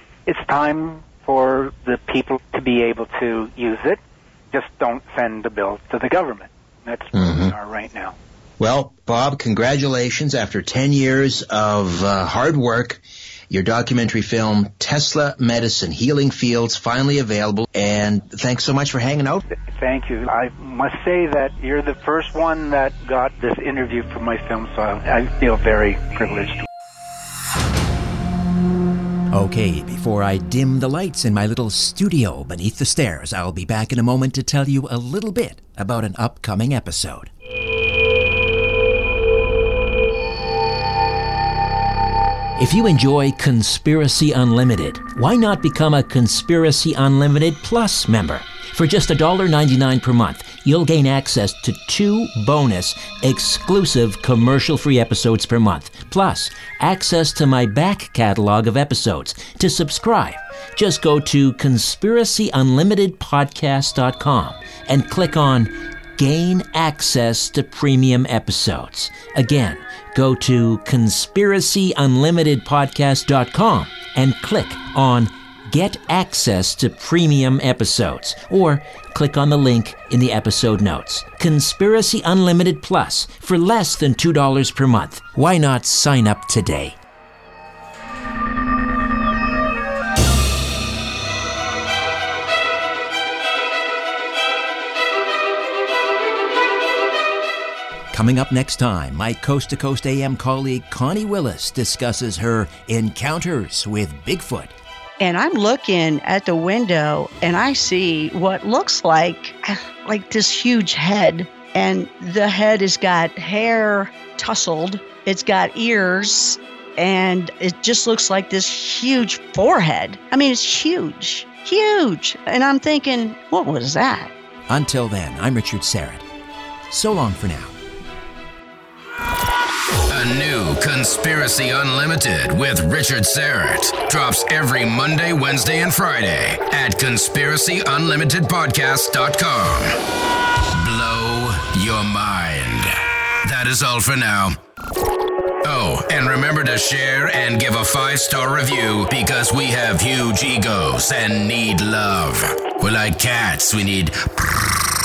it's time for the people to be able to use it. Just don't send the bill to the government. That's where we mm-hmm. are right now. Well, Bob, congratulations. After 10 years of uh, hard work, your documentary film, Tesla Medicine, Healing Fields, finally available. And thanks so much for hanging out. Thank you. I must say that you're the first one that got this interview for my film, so I, I feel very privileged. Okay, before I dim the lights in my little studio beneath the stairs, I'll be back in a moment to tell you a little bit about an upcoming episode. If you enjoy Conspiracy Unlimited, why not become a Conspiracy Unlimited Plus member? For just $1.99 per month, you'll gain access to two bonus, exclusive commercial free episodes per month, plus access to my back catalog of episodes. To subscribe, just go to conspiracyunlimitedpodcast.com and click on Gain Access to Premium Episodes. Again, go to conspiracyunlimitedpodcast.com and click on Get Access to Premium Episodes, or click on the link in the episode notes. Conspiracy Unlimited Plus for less than $2 per month. Why not sign up today? Coming up next time, my Coast to Coast AM colleague Connie Willis discusses her encounters with Bigfoot. and I'm looking at the window and I see what looks like like this huge head and the head has got hair tousled it's got ears and it just looks like this huge forehead. I mean, it's huge, huge. And I'm thinking, what was that? Until then, I'm Richard Syrett. So long for now. A new Conspiracy Unlimited with Richard Syrett drops every Monday, Wednesday, and Friday at conspiracyunlimitedpodcast.com. Blow your mind. That is all for now. Oh, and remember to share and give a five star review because we have huge egos and need love. We're like cats, we need.